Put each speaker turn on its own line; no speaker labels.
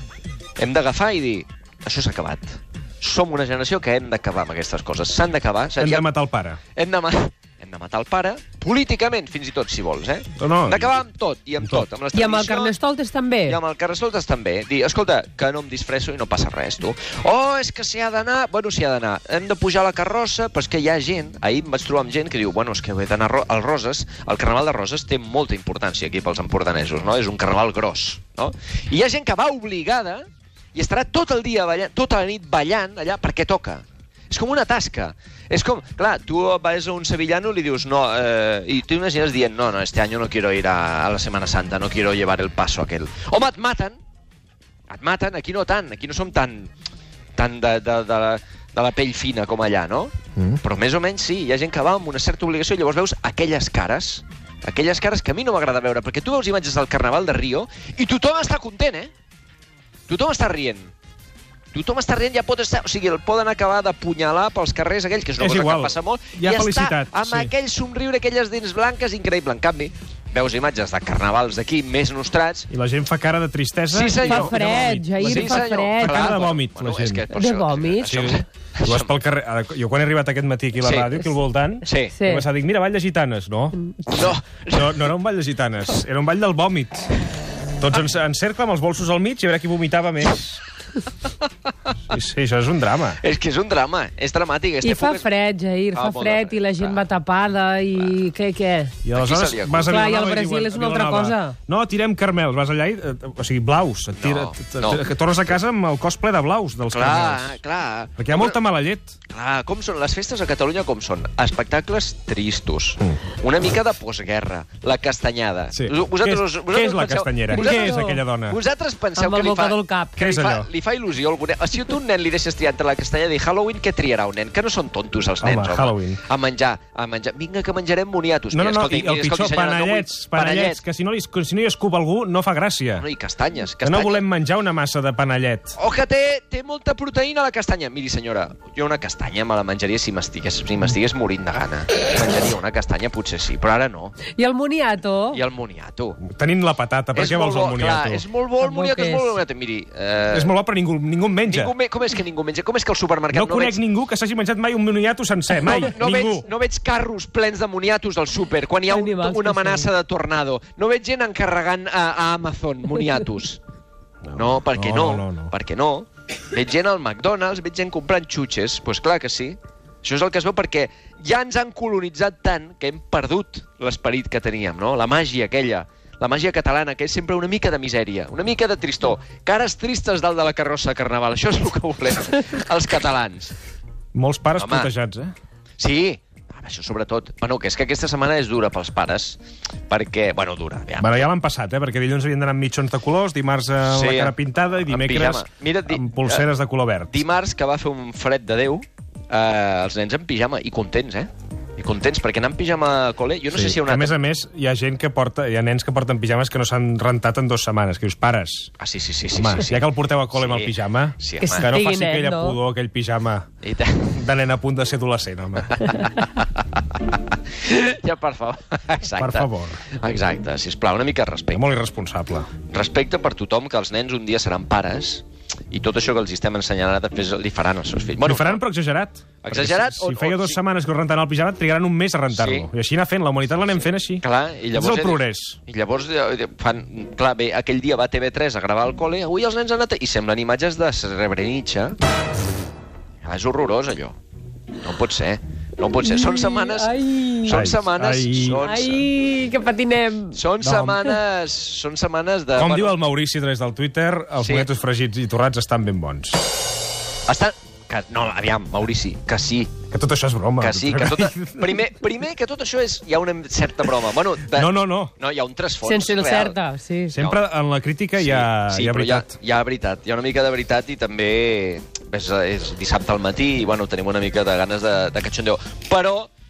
Hem d'agafar i dir, això s'ha acabat. Som una generació que hem d'acabar amb aquestes coses. S'han d'acabar.
Hem
ja-
de matar el pare.
hem de, ma- hem de matar el pare, políticament, fins i tot, si vols, eh?
No, no.
D'acabar amb tot, i amb
Amb tot.
tot. Amb les
I amb el
tradicions,
Carnestoltes també.
i amb el Carnestoltes també. Dir, escolta, que no em disfresso i no passa res, tu. Oh, és que s'hi ha d'anar... Bueno, s'hi ha d'anar. Hem de pujar a la carrossa, però és que hi ha gent... Ahir em vaig trobar amb gent que diu, bueno, és que he d'anar ro- al Roses. El Carnaval de Roses té molta importància aquí pels empordanesos, no? És un carnaval gros, no? I hi ha gent que va obligada i estarà tot el dia ballant, tota la nit ballant allà perquè toca. És com una tasca. És com, clar, tu vas a un sevillano i li dius no, eh, i tu imagines dient no, no, este año no quiero ir a, a la Semana Santa, no quiero llevar el paso aquel. Home, et maten, et maten, aquí no tant, aquí no som tan, tan de, de, de, la, de la pell fina com allà, no? Mm. Però més o menys sí, hi ha gent que va amb una certa obligació i llavors veus aquelles cares, aquelles cares que a mi no m'agrada veure, perquè tu veus imatges del Carnaval de Rio i tothom està content, eh? Tothom està rient. Tothom està rient, ja pot estar... O sigui, el poden acabar d'apunyalar pels carrers aquells, que és una
És
cosa
igual.
que passa molt.
Hi ha
i
felicitat,
està amb
sí.
aquell somriure, aquelles dents blanques, increïble. En canvi, veus imatges de carnavals d'aquí més nostrats
I la gent fa cara de tristesa.
Sí,
i-
senyor.
Fa fred,
i-
Jair,
Sí,
fa
senyor.
fred.
Fa cara de
Clar,
vòmit, la
és
gent.
que per
De
això-
vòmit?
això-
Sí. Tu vas pel carrer... ara, Jo quan he arribat aquest matí aquí a la
Sí.
ràdio, aquí al voltant,
Sí.
Sí.
he pensat, dic, mira, ball de gitanes, no?
No,
No, no era un ball de gitanes, era un ball del vòmit. Tots en, en cercle amb els bolsos al mig i a veure qui vomitava més. Sí, sí, això és un drama.
és que és un drama, és dramàtic.
I
Aquesta
fa
època és-
fred, Jair,
Fa
fa
molt de
fred,
fred,
i la gent
clar.
va tapada, i què, què?
I
Aquí
aleshores
se li acut.
vas a
Clar, i
Vilanova
el Brasil
diuen,
és una altra
Vilanova,
cosa.
No, tirem carmels. Vas allà i... eh, O sigui, blaus. Et tira,
No,
t- t-
no.
Que tornes a casa amb el cos ple de blaus dels
Clar,
carmels.
clar.
Perquè hi ha molta mala llet.
Clar, Ah, com són les festes a Catalunya com són? Espectacles tristos, una mica de postguerra, la castanyada.
Mm. Sí.
Vosaltres,
Què és-
vosaltres
què és la
penseu-
castanyera?
Vosaltres,
Què és aquella dona?
Vosaltres penseu
Amb
que
el
li fa...
bocador al cap.
Què és
li fa,
allò?
li fa il·lusió alguna... O sigui, tu tu un nen li deixes triar entre la castellada i Halloween, què triarà un nen? Que no són tontos els
Home,
nens, home.
Halloween.
A menjar, a menjar. Vinga, que menjarem boniatos.
No, no,
Mira,
no,
escolta,
i el
mira, escolta,
pitjor,
senyora, no vull-
panellets, panellets, que si no, li, que si no hi escup algú no fa gràcia.
No, i castanyes,
Que
castanyes.
no volem menjar una massa de panellet.
O que té, té molta proteïna la castanya. Miri, senyora, jo una castanya me la menjaria si m'estigués si m'estigués morint de gana. Menjaria una castanya, potser sí, però ara no.
I el moniato?
I el moniato.
Tenim la patata, per
És
què
molt
vols el
bo,
moniato?
Clar, és molt bo el
Tampoc
moniato, és
és.
molt bo el moniato. Miri, eh,
és molt bo, però ningú, ningú en menja.
ningú, me- com és que ningú menja? Com és que al supermercat
No
no,
conec
veig...
ningú que s'hagi menjat mai un moniato sencer, mai,
no,
ningú.
veig, no veig carros plens de moniatos al súper quan hi ha un,
Animals
una
que
amenaça de tornado. No veig gent encarregant a, a Amazon moniatos. No, perquè no,
No, no, no.
perquè no. Veig gent al McDonald's, veig gent comprant xutxes. Doncs pues clar que sí. Això és el que es veu perquè ja ens han colonitzat tant que hem perdut l'esperit que teníem, no? La màgia aquella, la màgia catalana, que és sempre una mica de misèria, una mica de tristor. Cares tristes dalt de la carrossa de Carnaval, això és el que volem, els catalans.
Molts pares
Home.
protejats, eh?
Sí, Ah, això sobretot. Bueno, que és que aquesta setmana és dura pels pares, perquè... Bueno, dura, aviam.
Bueno, ja l'han passat, eh? Perquè dilluns havien d'anar amb mitjons de colors, dimarts amb
Sí,
la cara
amb-
pintada i
amb
dimecres
pijama. Mira, di-
amb polseres de color verd.
Dimarts, que va fer un fred de Déu, eh, els nens en pijama, i contents, eh? I contents, perquè anar en pijama a col·le... Jo no sé si hi ha una...
A més a més, hi ha gent que porta, hi ha nens que porten pijames que no s'han rentat en dues setmanes, que dius, pares,
Ah, sí, sí, sí, sí,
home,
sí, sí.
ja que el porteu a col·le amb
Sí.
el pijama,
Sí,
Que
home.
que no faci
Dignet,
aquella
no?
pudor, aquell pijama
I tant.
de nen a punt de ser adolescent, home.
ja, per favor. Exacte.
Per favor.
Exacte, sisplau, una mica de respecte.
Molt irresponsable.
respecte per tothom que els nens un dia seran pares i tot això que els estem ensenyant ara després li faran als seus fills.
Bueno, Ho faran, però exagerat.
Exagerat
Perquè Si,
o-
si feia
o-
dues
sí.
setmanes que el rentaran el pijama, trigaran un mes a rentar-lo.
Sí.
I així anar fent, la humanitat l'anem fent així.
Clar, i llavors...
És el progrés.
I llavors eh, fan... Clar, bé, aquell dia va a TV3 a gravar al col·le, avui els nens han anat... I semblen imatges de Srebrenica. Ah, és horrorós, allò. No pot ser. No pot ser. Són setmanes...
Ai,
Són
Ai,
setmanes...
ai.
Són,
ai que patinem.
són
No.
setmanes... Són setmanes de...
Com diu el Maurici a través del Twitter, els
Eh, Sí.
sí. moniatos fregits i torrats estan ben bons.
Està... Que, no, aviam, Maurici, que sí,
Que tot això és broma.
Que sí, que tot... Primer, primer que tot això és... Hi ha una certa broma. Bueno, de...
No, no, no.
No, hi ha un trasfons
Sense el
real.
certa, sí.
Sempre en la crítica hi ha,
tota- sí,
hi ha
però
veritat.
Hi ha, hi ha veritat. Hi ha una mica de veritat i també és, és dissabte al matí i bueno, tenim una mica de ganes de, de catxondeo. Però